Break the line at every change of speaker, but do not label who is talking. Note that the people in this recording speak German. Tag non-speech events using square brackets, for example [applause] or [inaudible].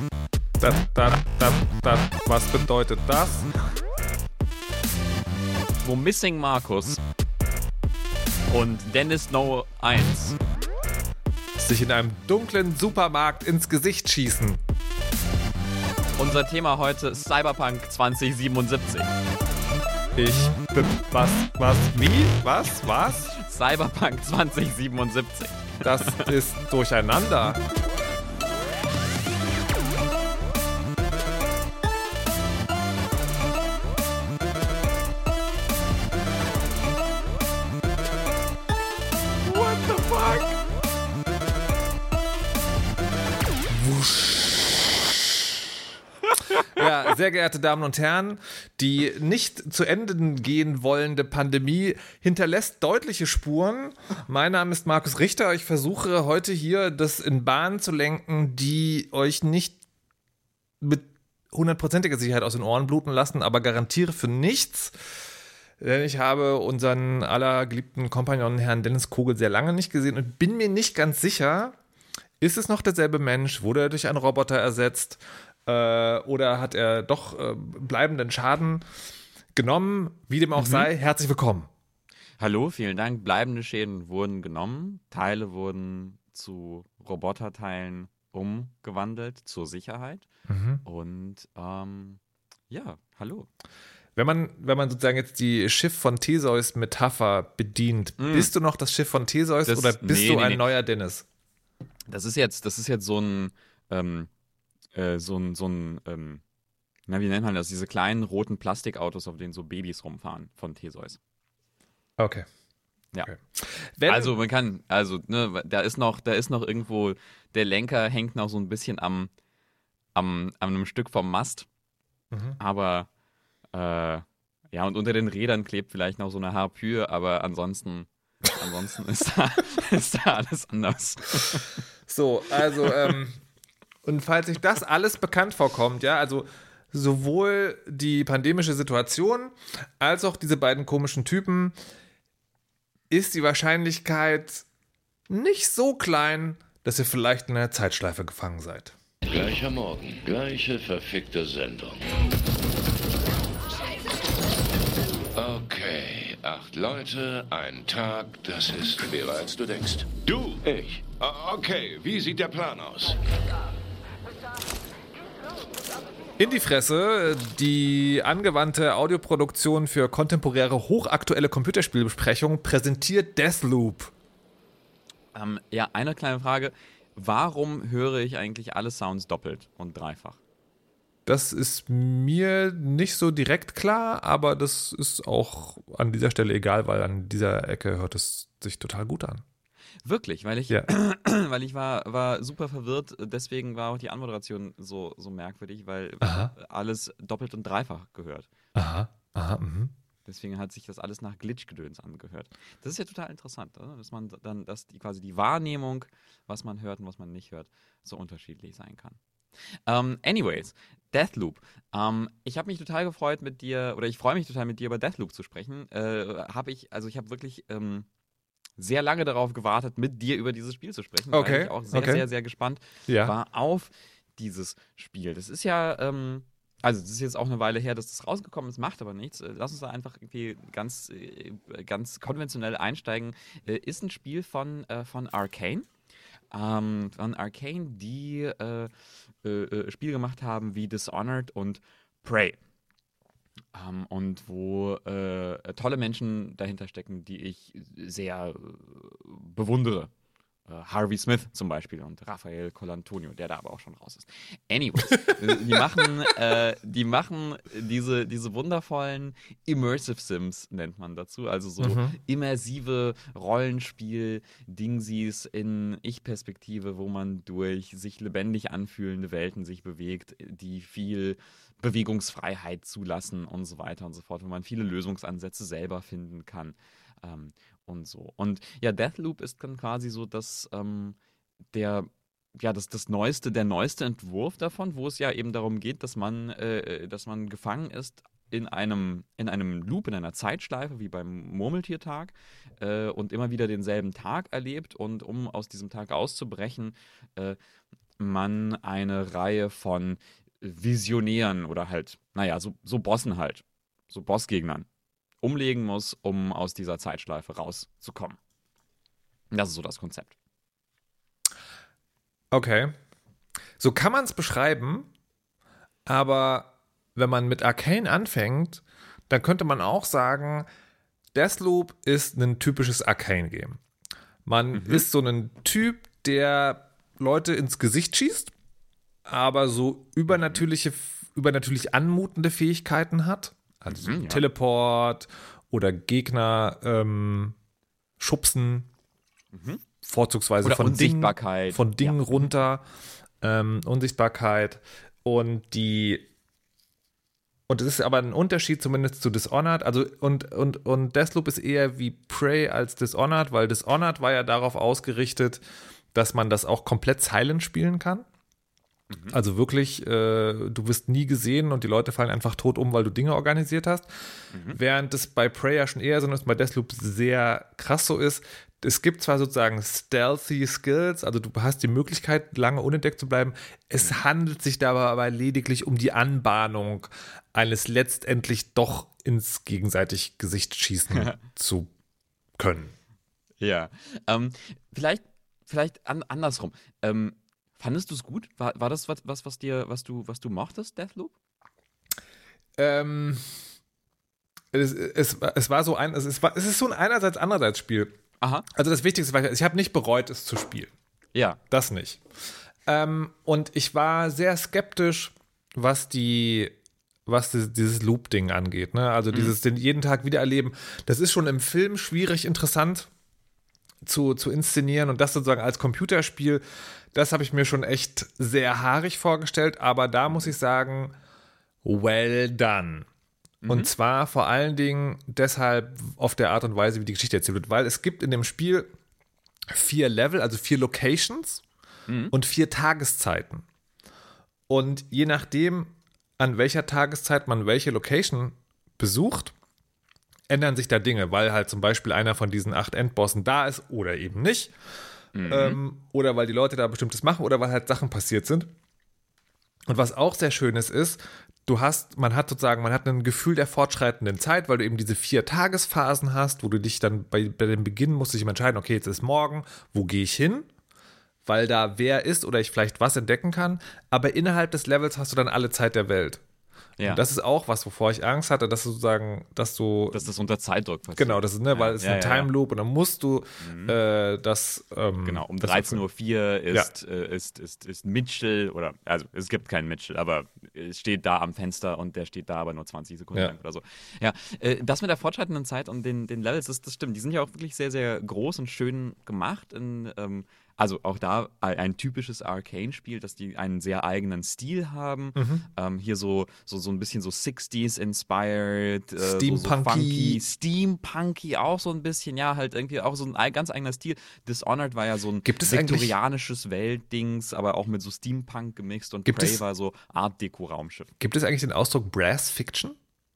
Das, das, das, das, was bedeutet das?
Wo Missing Markus und Dennis No 1
sich in einem dunklen Supermarkt ins Gesicht schießen.
Unser Thema heute Cyberpunk 2077.
Ich, was, was, wie, was, was?
Cyberpunk 2077.
Das ist durcheinander. Sehr geehrte Damen und Herren, die nicht zu Ende gehen wollende Pandemie hinterlässt deutliche Spuren. Mein Name ist Markus Richter. Ich versuche heute hier das in Bahnen zu lenken, die euch nicht mit hundertprozentiger Sicherheit aus den Ohren bluten lassen, aber garantiere für nichts. Denn ich habe unseren allergeliebten Kompagnon Herrn Dennis Kogel sehr lange nicht gesehen und bin mir nicht ganz sicher, ist es noch derselbe Mensch? Wurde er durch einen Roboter ersetzt? Äh, oder hat er doch äh, bleibenden Schaden genommen? Wie dem auch sei, herzlich willkommen.
Hallo, vielen Dank. Bleibende Schäden wurden genommen. Teile wurden zu Roboterteilen umgewandelt zur Sicherheit. Und ähm, ja, hallo.
Wenn man, wenn man sozusagen jetzt die Schiff von Theseus Metapher bedient, bist du noch das Schiff von Theseus
Das-
oder bist
nee,
du
nee,
ein
nee.
neuer Dennis?
Das ist jetzt, das ist jetzt so ein, ähm, äh, so ein, so ein, ähm, na, wie nennt man das? Diese kleinen roten Plastikautos, auf denen so Babys rumfahren von Theseus.
Okay.
Ja.
Okay.
Also man kann, also, ne, da ist noch, da ist noch irgendwo, der Lenker hängt noch so ein bisschen am, am, an einem Stück vom Mast.
Mhm.
Aber äh, ja, und unter den Rädern klebt vielleicht noch so eine Harpyre, aber ansonsten, ansonsten [laughs] ist da, ist da alles anders.
So, also, ähm, [laughs] und falls sich das alles bekannt vorkommt, ja, also sowohl die pandemische Situation als auch diese beiden komischen Typen, ist die Wahrscheinlichkeit nicht so klein, dass ihr vielleicht in einer Zeitschleife gefangen seid.
Gleicher Morgen, gleiche verfickte Sendung. Okay, acht Leute, ein Tag, das ist schwerer als du denkst. Du? Ich. O- Okay, wie sieht der Plan aus?
In die Fresse, die angewandte Audioproduktion für kontemporäre, hochaktuelle Computerspielbesprechungen präsentiert Deathloop.
Ähm, ja, eine kleine Frage. Warum höre ich eigentlich alle Sounds doppelt und dreifach?
Das ist mir nicht so direkt klar, aber das ist auch an dieser Stelle egal, weil an dieser Ecke hört es sich total gut an.
Wirklich, weil ich,
Ja. [clears throat]
weil ich war, war super verwirrt, deswegen war auch die Anmoderation so, so merkwürdig, weil
Aha.
alles doppelt und dreifach gehört.
Aha, aha, mhm.
Deswegen hat sich das alles nach Glitchgedöns angehört. Das ist ja total interessant, oder? dass man dann, dass die quasi die Wahrnehmung, was man hört und was man nicht hört, so unterschiedlich sein kann. Ähm, anyways, Deathloop. Ähm, ich habe mich total gefreut mit dir, oder ich freue mich total mit dir über Deathloop zu sprechen. Äh, habe ich, also ich habe wirklich ähm, sehr lange darauf gewartet, mit dir über dieses Spiel zu sprechen.
Okay,
Weil ich auch sehr,
okay.
sehr, sehr gespannt
Ja.
war auf dieses Spiel. Das ist ja, ähm, also das ist jetzt auch eine Weile her, dass das rausgekommen ist, macht aber nichts. Äh, Lass uns da einfach irgendwie ganz, äh, ganz konventionell einsteigen. Äh, ist ein Spiel von, äh, von Arcane. Ähm, von Arcane, die äh, äh, äh, Spiele gemacht haben wie Dishonored und Prey. Ähm, und wo äh, tolle Menschen dahinter stecken, die ich sehr bewundere. Äh, Harvey Smith zum Beispiel und Rafael Colantonio, der da aber auch schon raus ist. Anyways, [laughs] die machen, äh, die machen diese, diese wundervollen Immersive Sims, nennt man dazu. Also so immersive Rollenspiel-Dingsies in Ich-Perspektive, wo man durch sich lebendig anfühlende Welten sich bewegt, die viel Bewegungsfreiheit zulassen und so weiter und so fort, wo man viele Lösungsansätze selber finden kann ähm, und so. Und ja, Deathloop ist dann quasi so, dass ähm, der ja, das, das neueste, der neueste Entwurf davon, wo es ja eben darum geht, dass man, äh, dass man gefangen ist in einem, in einem Loop, in einer Zeitschleife, wie beim Murmeltiertag, äh, und immer wieder denselben Tag erlebt. Und um aus diesem Tag auszubrechen, äh, man eine Reihe von Visionären oder halt, naja, so, so Bossen halt, so Bossgegnern umlegen muss, um aus dieser Zeitschleife rauszukommen. Das ist so das Konzept.
Okay. So kann man es beschreiben, aber wenn man mit Arcane anfängt, dann könnte man auch sagen, Deathloop ist ein typisches Arcane-Game. Man mhm. ist so ein Typ, der Leute ins Gesicht schießt, aber so übernatürliche, übernatürlich anmutende Fähigkeiten hat. Also mhm, ja. Teleport oder Gegner ähm, schubsen, mhm. vorzugsweise
oder
von
Unsichtbarkeit.
Dingen, von Dingen ja. runter, ähm, Unsichtbarkeit und die und es ist aber ein Unterschied zumindest zu Dishonored. Also und, und, und Deathloop ist eher wie Prey als Dishonored, weil Dishonored war ja darauf ausgerichtet, dass man das auch komplett silent spielen kann. Mhm. Also wirklich, äh, du wirst nie gesehen und die Leute fallen einfach tot um, weil du Dinge organisiert hast. Mhm. Während es bei Prey ja schon eher so ist, bei Deathloop sehr krass so ist. Es gibt zwar sozusagen stealthy Skills, also du hast die Möglichkeit, lange unentdeckt zu bleiben. Es mhm. handelt sich dabei aber lediglich um die Anbahnung eines letztendlich doch ins gegenseitig Gesicht schießen [laughs] zu können.
Ja, ähm, vielleicht, vielleicht an, andersrum. Ähm, fandest du es gut? War, war das was, was, was dir, was du, was du mochtest, Deathloop?
Ähm, es, es, es war so ein, es, war, es ist so ein einerseits andererseits Spiel.
Aha.
Also das Wichtigste war, ich habe nicht bereut, es zu spielen.
Ja.
Das nicht. Ähm, und ich war sehr skeptisch, was die was dieses Loop-Ding angeht. Ne? Also mhm. dieses den jeden Tag wieder erleben. Das ist schon im Film schwierig interessant zu, zu inszenieren und das sozusagen als Computerspiel, das habe ich mir schon echt sehr haarig vorgestellt, aber da muss ich sagen, well done. Mhm. Und zwar vor allen Dingen deshalb auf der Art und Weise, wie die Geschichte erzählt wird, weil es gibt in dem Spiel vier Level, also vier Locations mhm. und vier Tageszeiten. Und je nachdem, an welcher Tageszeit man welche Location besucht, ändern sich da Dinge, weil halt zum Beispiel einer von diesen acht Endbossen da ist oder eben nicht. Mhm. Ähm, oder weil die Leute da bestimmtes machen oder weil halt Sachen passiert sind. Und was auch sehr schön ist, ist, du hast, man hat sozusagen, man hat ein Gefühl der fortschreitenden Zeit, weil du eben diese vier Tagesphasen hast, wo du dich dann bei, bei dem Beginn musst du dich entscheiden, okay, jetzt ist morgen, wo gehe ich hin? weil da wer ist oder ich vielleicht was entdecken kann. Aber innerhalb des Levels hast du dann alle Zeit der Welt. Ja. Und das ist auch was, wovor ich Angst hatte, dass du sozusagen, dass du.
Dass das unter Zeitdruck
passiert. Genau, das ist, ne, ja. weil es ja, ist ein Time Loop und dann musst du mhm. äh, das. Ähm,
genau, um 13.04 Uhr ist, äh, ist, ist, ist Mitchell, oder, also es gibt keinen Mitchell, aber es steht da am Fenster und der steht da aber nur 20 Sekunden lang oder so. Ja, äh, das mit der fortschreitenden Zeit und den, den Levels, das, das stimmt. Die sind ja auch wirklich sehr, sehr groß und schön gemacht in. Ähm, also auch da ein typisches Arcane-Spiel, dass die einen sehr eigenen Stil haben. Mhm. Ähm, hier so, so, so ein bisschen so 60s-inspired,
äh, Steampunky.
So, so Steampunky auch so ein bisschen, ja, halt irgendwie auch so ein ganz eigener Stil. Dishonored war ja so ein
Gibt es
viktorianisches Weltdings, aber auch mit so Steampunk gemixt und
Gibt
Prey war so Art-Deco-Raumschiff.
Gibt es eigentlich den Ausdruck Brass Fiction?